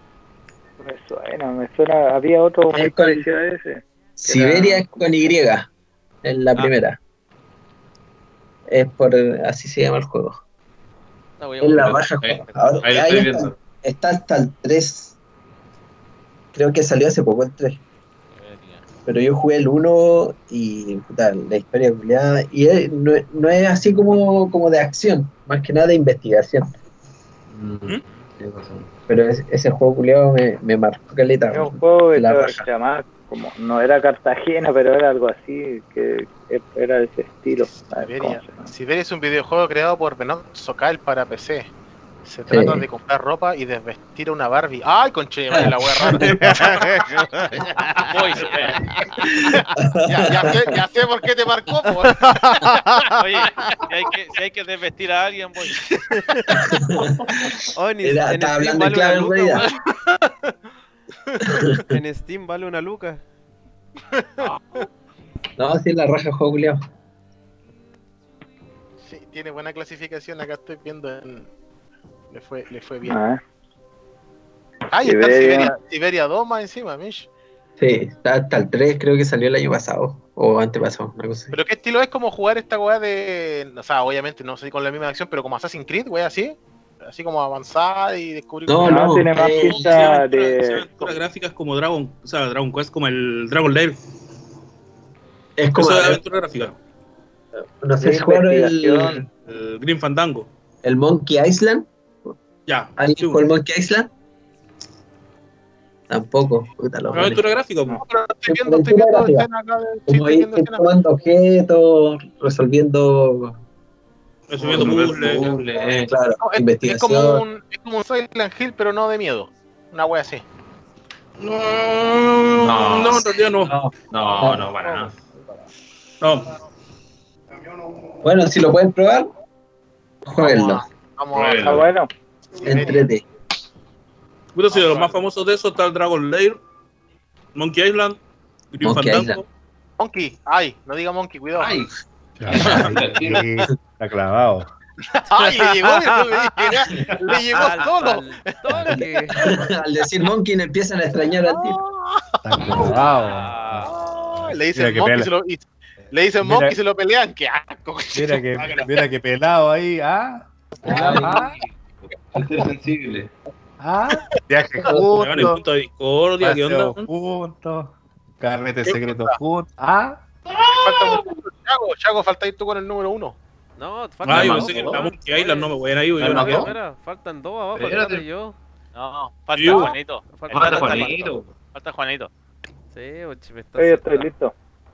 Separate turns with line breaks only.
Me suena, me suena. Había otro muy
Es con-
parecido a ese.
Siberia con Y, es la primera. Es por, así se llama el juego.
No, voy a
Es la
buscar.
baja
Ahí,
juego. Ahora,
ahí lo
ahí
estoy
está,
viendo.
está hasta el 3. Creo que salió hace poco el 3. Pero yo jugué el 1 y puta, la historia culiada. Y es- no, no es así como, como de acción, más que nada de investigación.
Mm. Tienes razón.
Pero es- ese juego culiado me, me marcó caleta.
Es un juego que
La
se
raja.
llamaba como, no era Cartagena, pero era algo así, que era de ese estilo. A ver cómo
Siberia.
se llama.
Siberia es un videojuego creado por Benoit Sokal para PC. Se trata de comprar ropa y desvestir a una Barbie. ¡Ay, conche, de madre, la wea rara!
Boys, eh.
ya, ya sé, ya sé por qué te marcó, po.
Oye, si hay, que, si hay que desvestir a alguien, voy.
Oh, en,
Era-
en
estaba hablando
Steam
en
vale una
clave en
luca,
realidad.
weón. En Steam vale una luca.
No, sí, la raja el juego culiado.
Sí, tiene buena clasificación, acá estoy viendo en... Le fue, le fue bien.
Ah,
¡Ay, está el
Siberia.
Siberia, Siberia 2 más encima, Mish!
Sí, está hasta el 3, creo que salió el año pasado. O antepasado, una cosa así.
¿Pero qué estilo es como jugar esta weá de... O sea, obviamente no sé con la misma acción, pero como Assassin's Creed, weá, así. Así como avanzar y descubrir...
No,
cosas.
no,
no,
tiene más
eh,
Se
pinta
aventura- se
de.
aventura gráficas como Dragon, o sea, Dragon Quest, como el Dragon Lair.
es como.
Eso de aventura gráfica.
No sé
de
si jugaron el,
investigación.
El Green Fandango.
el Monkey Island.
Ya.
¿Alguien
sí,
jugó el Monkey Island? Tampoco. Puta, lo
una aventura gráfica. po.
No, pero estoy viendo, estoy viendo
Aventura
escena acá. de- sí,
Como
estoy
ir
viendo escena.
tomando objetos, resolviendo.
Resolviendo puzzles.
Google, eh.
Claro,
No, es, es
investigación.
como un, es como un Silent Hill, pero no de miedo. Una wea así.
No, no, en realidad no.
No, no, para nada.
No,
Bueno, si lo pueden probar, jueguenlo.
Vamos a ver.
Ah, bueno.
Entrete.
Puta, si de los más famosos de eso está el Dragon Lair, Monkey Island, Green
Monkey
Fandango.
Monkey, ay, no diga Monkey, cuidado. Ay,
Está clavado.
le llegó, le llegó, le llegó
Al-
solo.
al toque.
Al decir Monkey me empiezan a extrañar al tipo.
Está clavado.
Ah, le
Mira
dicen
que
Monkey,
pela.
se lo, y- le dicen
Mira-
Monkey, se lo pelean. Qué asco.
Mira que, mira que pelado ahí. Ah,
Ah, Ser sensible.
ah. Viaje
Weón, en
juntos.
punto de discordia, ¿qué onda?
Paseo juntos. Carrete secreto juntos. Ah.
Falta mucho. Chago, Chago, faltáis tú con el número uno.
No, faltan
Ay, Ah,
dos,
pensé que
weón.
la Monkey Island no me voy a ir ahí, weón.
Calma,
¿qué?
Espera, espera, faltan dos abajo,
Espérate.
espérate yo.
No, falta
Yo.
Juanito.
Mata
Falta
Juanito.
Falta Juanito.
Sí, oye, me está
Oye, estoy
saltando.
listo.